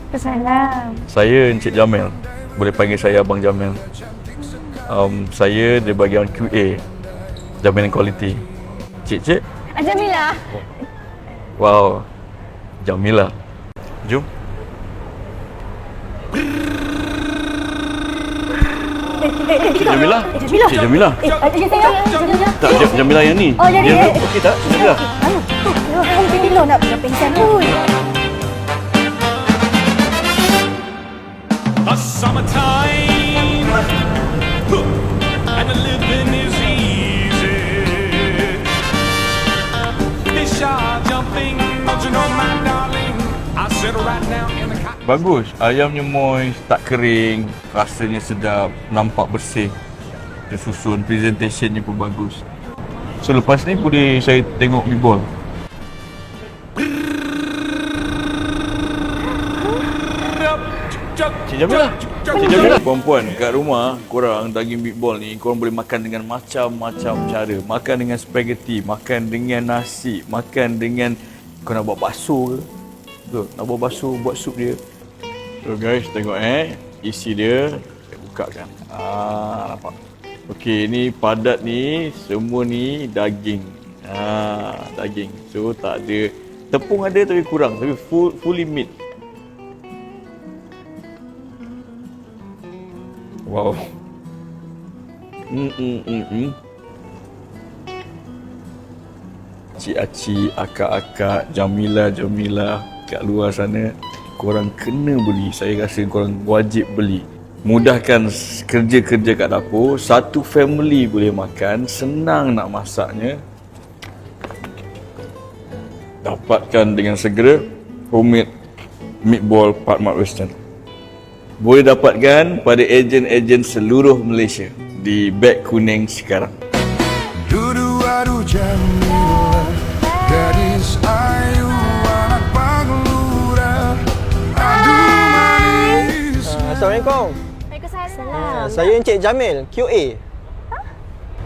Assalamualaikum Saya Encik Jamil. Boleh panggil saya Abang Jamil? Um, Saya di bahagian QA Jaminan Quality. Cik Cik. Ah, Jamila. Wow. Jamila. Jom. Cik Jamila. Jamila. Cik Jamila. Eh, ah, jadi saya. Jamila. Tak, Jam- Jamila yang ni. Oh, jadi- Dia okey tak? Cik Jamila. Tu, tu, tu, Jamila nak nak pingsan tu. a summertime and the living is easy. Fish are jumping, don't you know, my Bagus. Ayamnya moist, tak kering, rasanya sedap, nampak bersih. Tersusun, presentationnya pun bagus. So lepas ni boleh saya tengok meatball. Cik. Cik Jamila. Puan-puan kat rumah, korang daging meatball ni, korang boleh makan dengan macam-macam cara. Makan dengan spaghetti, makan dengan nasi, makan dengan kau nak buat bakso ke? Betul, nak buat bakso, buat sup dia. So guys, tengok eh. Isi dia, saya bukakan. Ah, nampak. Okey, ni padat ni, semua ni daging. Ah, daging. So tak ada tepung ada tapi kurang, tapi full fully meat. Wow. Hmm, hmm, hmm, hmm. Cik-acik, akak-akak, Jamila-Jamila kat luar sana, korang kena beli. Saya rasa korang wajib beli. Mudahkan kerja-kerja kat dapur. Satu family boleh makan. Senang nak masaknya. Dapatkan dengan segera homemade meatball Pak Mat Western. Boleh dapatkan pada ejen-ejen seluruh Malaysia di beg kuning sekarang. Dudu adu Assalamualaikum. Waalaikumsalam. Saya Encik Jamil, QA.